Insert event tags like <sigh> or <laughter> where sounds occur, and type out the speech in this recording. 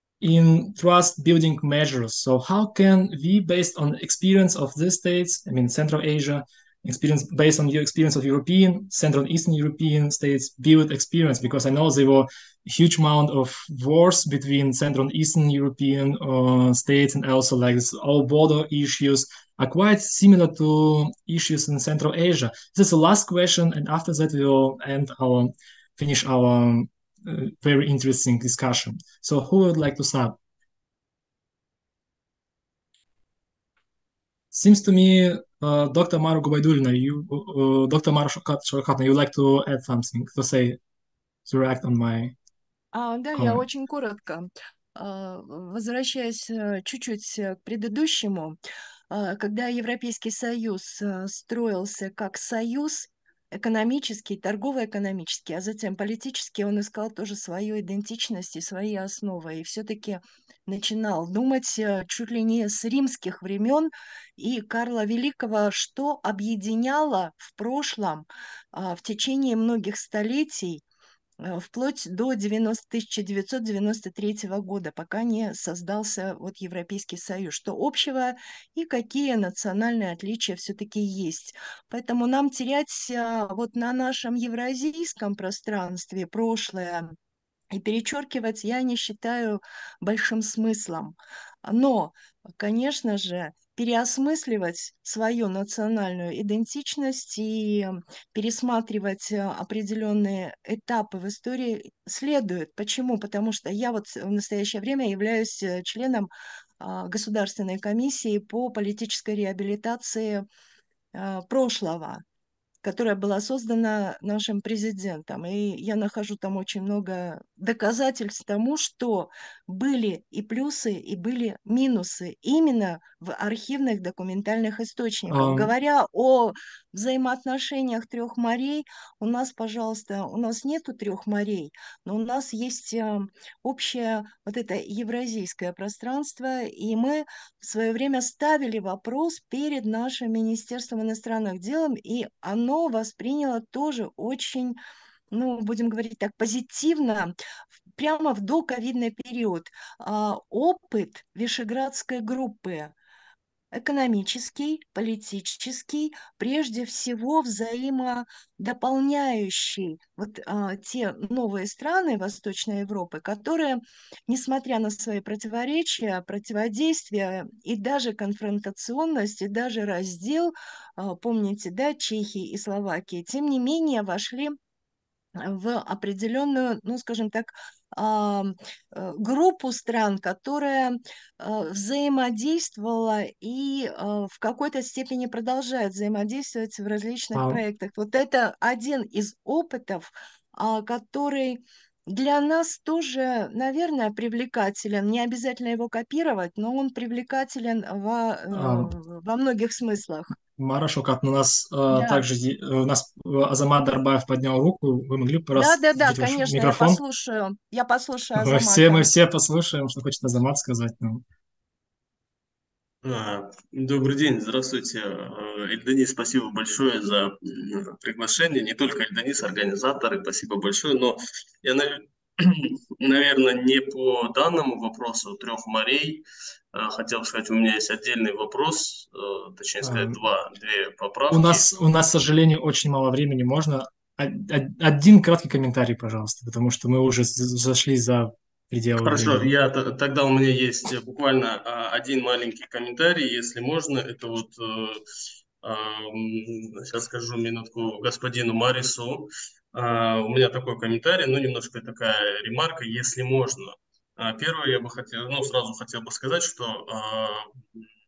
in trust building measures? So how can we, based on experience of these states, I mean, Central Asia, experience based on your experience of European, Central and Eastern European states build experience because I know there were a huge amount of wars between Central and Eastern European uh, states and also like all border issues are quite similar to issues in Central Asia. This is the last question, and after that we will end our finish our uh, very interesting discussion. So who would like to start? Seems to me uh, Dr. Maru Gubaidulina, you, uh, Dr. Maru Шархатна, you like to add something to say, to react on my а, Да, comment. я очень коротко. Uh, возвращаясь uh, чуть-чуть к предыдущему, uh, когда Европейский Союз строился как союз, экономический, торгово-экономический, а затем политический, он искал тоже свою идентичность и свои основы. И все-таки начинал думать э, чуть ли не с римских времен и Карла Великого, что объединяло в прошлом, а, в течение многих столетий, вплоть до 90, 1993 года, пока не создался вот Европейский Союз, что общего и какие национальные отличия все-таки есть. Поэтому нам терять а, вот на нашем евразийском пространстве прошлое и перечеркивать я не считаю большим смыслом. Но, конечно же, переосмысливать свою национальную идентичность и пересматривать э, определенные этапы в истории следует. Почему? Потому что я вот в настоящее время являюсь э, членом а, Государственной комиссии по политической реабилитации а, прошлого которая была создана нашим президентом. И я нахожу там очень много доказательств тому, что были и плюсы, и были минусы именно в архивных документальных источниках. Um... Говоря о взаимоотношениях трех морей, у нас, пожалуйста, у нас нету трех морей, но у нас есть э, общее вот это евразийское пространство, и мы в свое время ставили вопрос перед нашим Министерством иностранных дел, и оно восприняло тоже очень ну, будем говорить так, позитивно, прямо в доковидный период. А, опыт Вишеградской группы экономический, политический, прежде всего взаимодополняющий вот а, те новые страны Восточной Европы, которые, несмотря на свои противоречия, противодействия и даже конфронтационность, и даже раздел, а, помните, да, Чехии и Словакии, тем не менее вошли в определенную, ну, скажем так, э, группу стран, которая э, взаимодействовала и э, в какой-то степени продолжает взаимодействовать в различных А, проектах. Вот это один из опытов, а, который для нас тоже, наверное, привлекателен. Не обязательно его копировать, но он привлекателен во, а, во многих смыслах. Мара Шукат, у нас э, Да. также у нас Азамат Дарбаев поднял руку. Вы могли бы Да, раз да, да, ваш конечно, я микрофон? послушаю. Я послушаю Мы все, мы Азамата. все послушаем, что хочет Азамат сказать нам. А, Добрый день, здравствуйте. Э, Эльданис, спасибо большое за приглашение. Не только Эльданис, организаторы, спасибо большое. Но я, навер- <clears throat> наверное, не по данному вопросу трех морей. А, Хотел бы сказать, у меня есть отдельный вопрос, точнее сказать, А, два, две У поправки. нас, у нас, к сожалению, очень мало времени. Можно один краткий комментарий, пожалуйста, потому что мы уже зашли за пределы Хорошо, я тогда у меня есть э, буквально а, один маленький комментарий, если можно. Это вот э, ам, сейчас скажу минутку господину Марису. А, У меня такой комментарий, ну немножко такая ремарка, если можно. А, Первое, я бы хотел, ну сразу хотел бы сказать, что